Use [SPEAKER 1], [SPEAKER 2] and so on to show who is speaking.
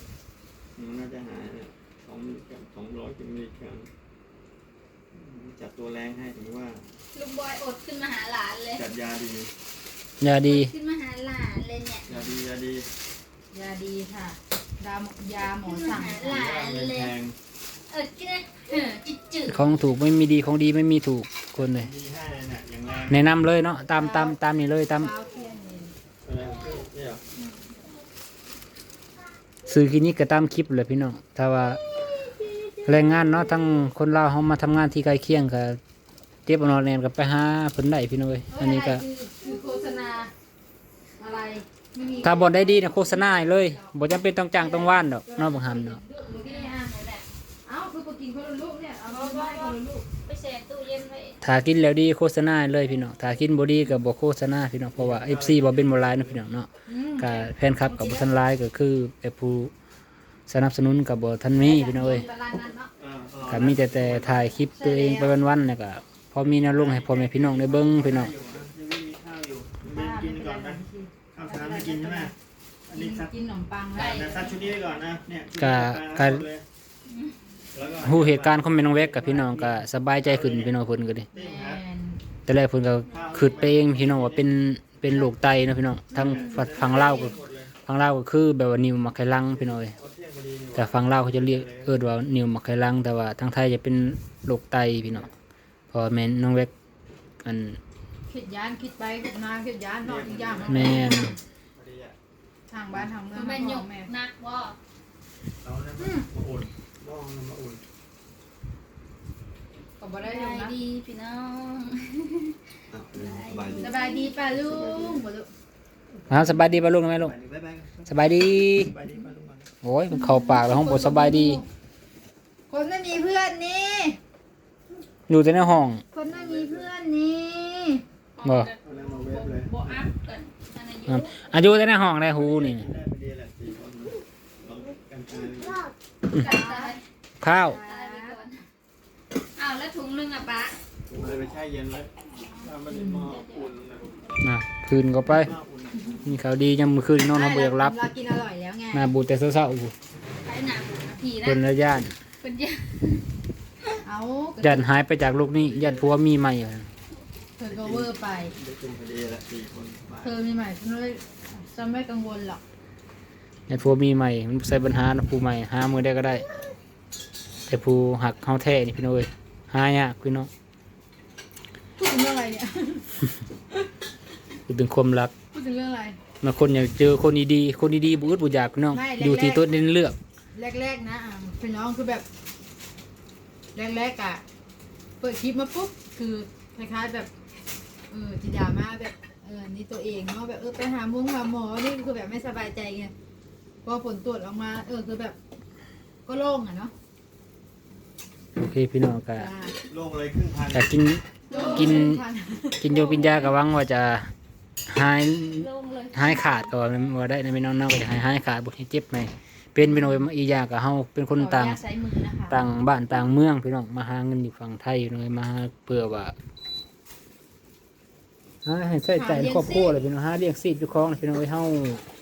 [SPEAKER 1] มันน่าจะหายเนี่ยสองมิลลิกรัมสองร้อยมิลลิกรัมอืม จัดตัวแรงให้ถึงว่า
[SPEAKER 2] ลุงบอยอดขึ้นมาหาหลานเลย
[SPEAKER 1] จัดยาดี
[SPEAKER 3] ยาดี
[SPEAKER 2] ขึ้นมาหาหลานเลยเนี่ย
[SPEAKER 1] ยาดียาดี
[SPEAKER 4] ยาดีค่ะดามยาหมอสั่ง
[SPEAKER 2] หลาน
[SPEAKER 1] ไม่
[SPEAKER 2] เลย
[SPEAKER 1] แพง
[SPEAKER 2] เออจืดเออจืดจืด
[SPEAKER 3] ของถูกไม่มีดีของดีไม่มีถูกคนเลย
[SPEAKER 1] ดีให้เลยเนี่ยอย่างแรง
[SPEAKER 3] แนะนำเลยเนาะตามตามตามนี่เลยตาม
[SPEAKER 4] เป้าแค่นี้
[SPEAKER 1] อะไรเนี่ยเหรอ
[SPEAKER 3] ซื้อคลินิกก็ตามคลิปเลยพี่น้องถ้าว่า แรงงานเนาะทั้งคนลาวเขามาทำงานที่ใกล้เคียงก็เจ็บเอานอนแนนก็ไปหาเพิ่นได้พี่น้องเอ้ยอันนี้ก็
[SPEAKER 4] คือคือโฆษณาอะไรไม่มี
[SPEAKER 3] ถ้าบ่ได้ดีนะโฆษณาให้เลยบ่จำเป็นต้องจ้างต้องว่านดอกเนาะบางหันเนาะ
[SPEAKER 4] ลูกนี่อะเอ้าคือปกินคนละลูกเนี่ยเอาไปให้คนละลูก
[SPEAKER 2] ไปแช่ตู้เย็นไว้
[SPEAKER 3] ถ้ากินแล้วดีโฆษณาให้เลยพี่น้องถ้ากินบ่ดีก็บ่โฆษณาพี่น้องเพราะว่า FC บ่เป็นบ่หลายเนาะพี่น้องเนาะ
[SPEAKER 4] อืม
[SPEAKER 3] ก็แฟนคลับก็บ่ทันหลายก็คือแบบผู้ สนับสนุนก็บ่ทันมีพี่น้องเอ้ย
[SPEAKER 4] ตลาดนัดเนาะ
[SPEAKER 1] อ่าตลอด
[SPEAKER 3] ก็มีแต่แต่ถ่ายคลิปตัวเองไปวันๆเนี่ยก็พอมีแนวลงให้พ่อแม่พี่น้องได้เบิ่งพี่น้อง
[SPEAKER 1] อยู่นะยังไม่มีข้าวอยู่ไม่กินก่อนนะข้าวสารไม่กินใช่ไหมอันนี้ซัด
[SPEAKER 4] กินขนมปัง
[SPEAKER 1] แต่
[SPEAKER 4] แล้ว
[SPEAKER 1] ซัดชุดนี้ไปก่อนนะเนี่ยชุด
[SPEAKER 3] ก็
[SPEAKER 1] นี้
[SPEAKER 3] ก็
[SPEAKER 1] ไปเลยแล้วก็
[SPEAKER 3] ฮู้เหตุการณ์ของแม่น้องแวกกับพี่น้องก็สบายใจขึ้นพี่น้องเพิ่นก็ดิ
[SPEAKER 1] ติ้ง
[SPEAKER 4] แม
[SPEAKER 1] ครับ
[SPEAKER 4] น
[SPEAKER 3] แต่แรกเพิ่นก็คิดไปเองพี่น้องว่าเป็นเป็นโรคไตเนาะพี่น้องทั้งฝั่งลาวก็ ฝั่งลาวก็คือแบบว่านิวมักไคลังพี่น้องเอ้ยแต่ฝั่งลาวเขาจะเรียกเอิ้นว่านิวมักไคลัง แต่ว่าทางไทยจะเป็นโรคไตพี่น้องเพอแม่นน้องแวกอัน
[SPEAKER 4] คิดยานคิดไปคิดมาคิดยานเนาะอีกอย่าง
[SPEAKER 3] แม่น
[SPEAKER 4] ทางบ้านทางเมือง
[SPEAKER 2] มัน
[SPEAKER 4] ทาง
[SPEAKER 2] หย
[SPEAKER 4] พ่อกแม่
[SPEAKER 2] นักว่า
[SPEAKER 1] เอาน้ำมาอุ่นบ้องน้ำมาอุ่น
[SPEAKER 4] ก็บ่
[SPEAKER 2] ส
[SPEAKER 4] ได้ย
[SPEAKER 2] บางย
[SPEAKER 4] นะ
[SPEAKER 2] ดีพี่น้อง
[SPEAKER 1] อะสบายดี
[SPEAKER 4] สบายดีป่ะลุงบ่ลุง
[SPEAKER 3] อ้าวสบายดีป่ะลูกนะแม่ลูก
[SPEAKER 1] บ๊ายบาย
[SPEAKER 3] สบายดี
[SPEAKER 1] สบายดีป้าลุงก่อน
[SPEAKER 3] โอ้ยมันเข้าปากแล้วห้องบสบายดี
[SPEAKER 4] คนไม่มีเพื่อนนี่
[SPEAKER 3] อยู่แต่ในห้อง
[SPEAKER 4] คนไม่มีเพื่อนนี่
[SPEAKER 3] บ่
[SPEAKER 1] เอาแล้วมาเว็บเลย
[SPEAKER 2] โบอัพเกินอันอายุ
[SPEAKER 3] ครับอายุแต่ในห้องได้หูนี่
[SPEAKER 1] ได้ไปดีแหละสี่คนลองกันตาย
[SPEAKER 2] กันตาย
[SPEAKER 3] ข้าว
[SPEAKER 2] ตายไปก่อนอ้าวแล้วถุงนึงอะปะ
[SPEAKER 1] ผมเลยไปแช่เย็นแล้วถ้ามันหม้ออุ่นนะ
[SPEAKER 3] นะคืนก็ไป
[SPEAKER 1] ห ม้ออุ่น
[SPEAKER 3] มีข่าวดียามมื้อคืนนอนทำบ่อยากรับ
[SPEAKER 4] เรากินอร่อยแล้วไง
[SPEAKER 3] มาบูแต่เช้าๆอยู่
[SPEAKER 2] ไปหนาบุญนะพี่นะ
[SPEAKER 3] เพิ่นละย่าน
[SPEAKER 2] เป็นเยอะ
[SPEAKER 4] เอา
[SPEAKER 3] ย่านหายไปจากลูกนี่ย่านผัวมีใหม่อะ
[SPEAKER 4] เธอก็เวอร์ไป
[SPEAKER 1] ได้กินพอดีแหละสี่คนสบาย
[SPEAKER 4] เธอมีใหม่ฉันเลยจะไม่กังวลหรอก
[SPEAKER 3] ย่านผัวมีใหม่ มันใส่ปัญหานะผู้ใหม่หามือได้ก็ได้ แต่ผู้หักเฮาแท้นี่พี่น้อยหายากพี่น้อง
[SPEAKER 4] พูดถึงเรื่องอะไรเนี่ย
[SPEAKER 3] พูดถึงความรัก
[SPEAKER 4] พูดถึงเรื่องอะไร
[SPEAKER 3] บางคนอยากเจอคนดีๆคนดีๆบ่อึดบ่อยากพี่น้อง
[SPEAKER 4] ไม่แรกๆ
[SPEAKER 3] อยู่ที่ตัวเน้นเลือก
[SPEAKER 4] แรกๆนะอะพี่น้องคือแบบ แรกๆอะ เปิดคลิปมาปุ๊บคือคล้ายๆแบบเออจิดราม่าแบบเออนี่ตัวเองเนาะแบบเออไปหามุ้งหาหมอนี่คือแบบไม่สบายใจไงพอผลตรวจออกมา เออคือแบบ ก็โล่งอะเนาะ
[SPEAKER 3] โอเคพี่น้องก็
[SPEAKER 4] จ้า
[SPEAKER 1] โล่งเลยครึ่งพัน
[SPEAKER 3] ก็กินกิน กินโยกินยาก็หวังว่าจะ หาย
[SPEAKER 2] ลงเลย
[SPEAKER 3] หายขาดก็ว่าได้นะพี่น้องเนาะก็จะหายหายขาดบ่ให้เจ็บไหมเป็นพี่น้องอีกอย่างก็เฮาเป็นคนต่าง
[SPEAKER 4] ขออญตใช้มือนะคะ
[SPEAKER 3] ต่างบ้านต่างเมืองพี่น้องมาหาเงินอยู่ฝั่งไทยพี่น้องมาหาเพื่อว่าหาให้ใส่ใจในครอบครัวเลยพี่น้องหาเลี้ยงชีพเจ้าของพี่น้องไว้เฮา